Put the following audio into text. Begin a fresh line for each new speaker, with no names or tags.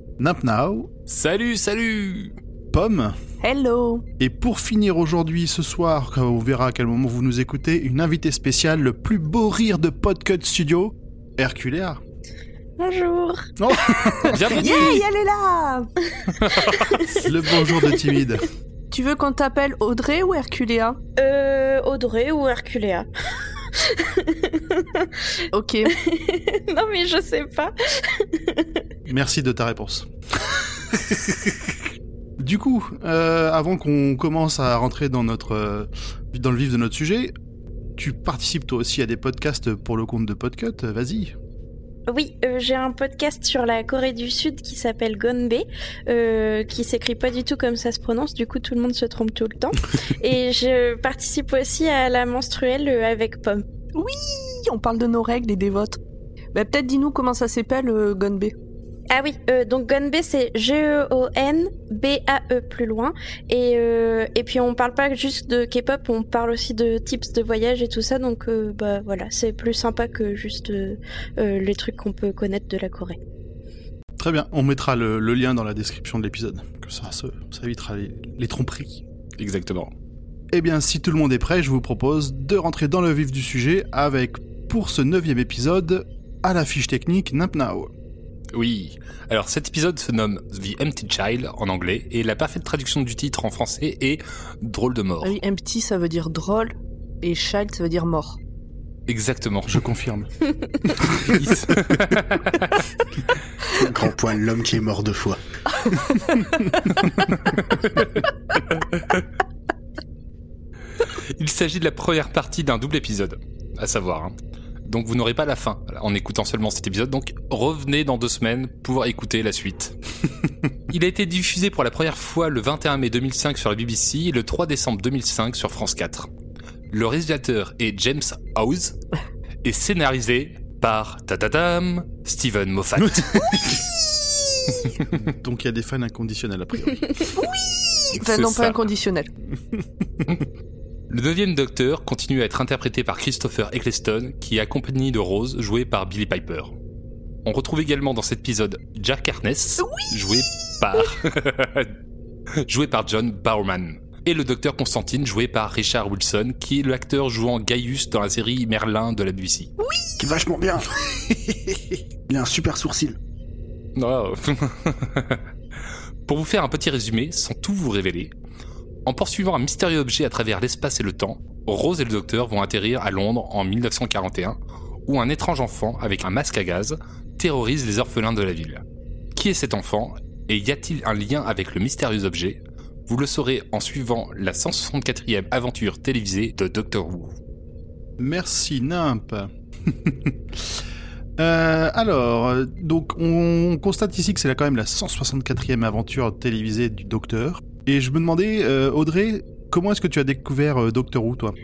Nampnao,
Salut, salut
Pomme,
Hello
et pour finir aujourd'hui, ce soir, quand on verra à quel moment vous nous écoutez, une invitée spéciale, le plus beau rire de Podcut Studio, Herculea.
Bonjour.
Oh,
Bienvenue
Yay, elle est là
le bonjour de timide.
Tu veux qu'on t'appelle Audrey ou Herculéa?
Euh, Audrey ou Herculea
Ok.
Non mais je sais pas.
Merci de ta réponse. du coup, euh, avant qu'on commence à rentrer dans notre euh, dans le vif de notre sujet, tu participes toi aussi à des podcasts pour le compte de Podcut. Vas-y.
Oui, euh, j'ai un podcast sur la Corée du Sud qui s'appelle Gonbe, euh, qui s'écrit pas du tout comme ça se prononce, du coup tout le monde se trompe tout le temps. Et je participe aussi à la menstruelle avec Pomme.
Oui, on parle de nos règles et des vôtres. Bah, peut-être dis-nous comment ça s'appelle, euh, Gonbe.
Ah oui, euh, donc Gonbe c'est G-E-O-N-B-A-E plus loin. Et, euh, et puis on parle pas juste de K-pop, on parle aussi de tips de voyage et tout ça. Donc euh, bah voilà, c'est plus sympa que juste euh, euh, les trucs qu'on peut connaître de la Corée.
Très bien. On mettra le, le lien dans la description de l'épisode. Que ça, ça, ça évitera les, les tromperies.
Exactement.
Eh bien, si tout le monde est prêt, je vous propose de rentrer dans le vif du sujet avec, pour ce neuvième épisode, à la fiche technique Nampnao.
Oui. Alors cet épisode se nomme The Empty Child en anglais et la parfaite traduction du titre en français est Drôle de mort.
Ah oui, empty ça veut dire drôle et child ça veut dire mort.
Exactement.
Je confirme.
Grand point de l'homme qui est mort deux fois.
Il s'agit de la première partie d'un double épisode, à savoir. hein. Donc vous n'aurez pas la fin en écoutant seulement cet épisode, donc revenez dans deux semaines pour écouter la suite. Il a été diffusé pour la première fois le 21 mai 2005 sur la BBC et le 3 décembre 2005 sur France 4. Le réalisateur est James House et scénarisé par tatatam Steven Moffat.
Donc il y a des fans inconditionnels a priori.
Enfin,
C'est
non,
ça.
pas inconditionnel.
Le neuvième Docteur continue à être interprété par Christopher Eccleston, qui est accompagné de Rose, joué par Billy Piper. On retrouve également dans cet épisode Jack Harness, joué par joué par John Bowerman, et le Docteur Constantine, joué par Richard Wilson, qui est l'acteur jouant Gaius dans la série Merlin de la BBC.
Qui est vachement bien. Il a un super sourcil.
Oh. Pour vous faire un petit résumé, sans tout vous révéler, en poursuivant un mystérieux objet à travers l'espace et le temps, Rose et le docteur vont atterrir à Londres en 1941, où un étrange enfant avec un masque à gaz terrorise les orphelins de la ville. Qui est cet enfant et y a-t-il un lien avec le mystérieux objet? Vous le saurez en suivant la 164e aventure télévisée de Doctor Who.
Merci Nimp. Euh, alors, euh, donc on constate ici que c'est là quand même la 164e aventure télévisée du Docteur. Et je me demandais, euh, Audrey, comment est-ce que tu as découvert euh, Doctor Who, toi?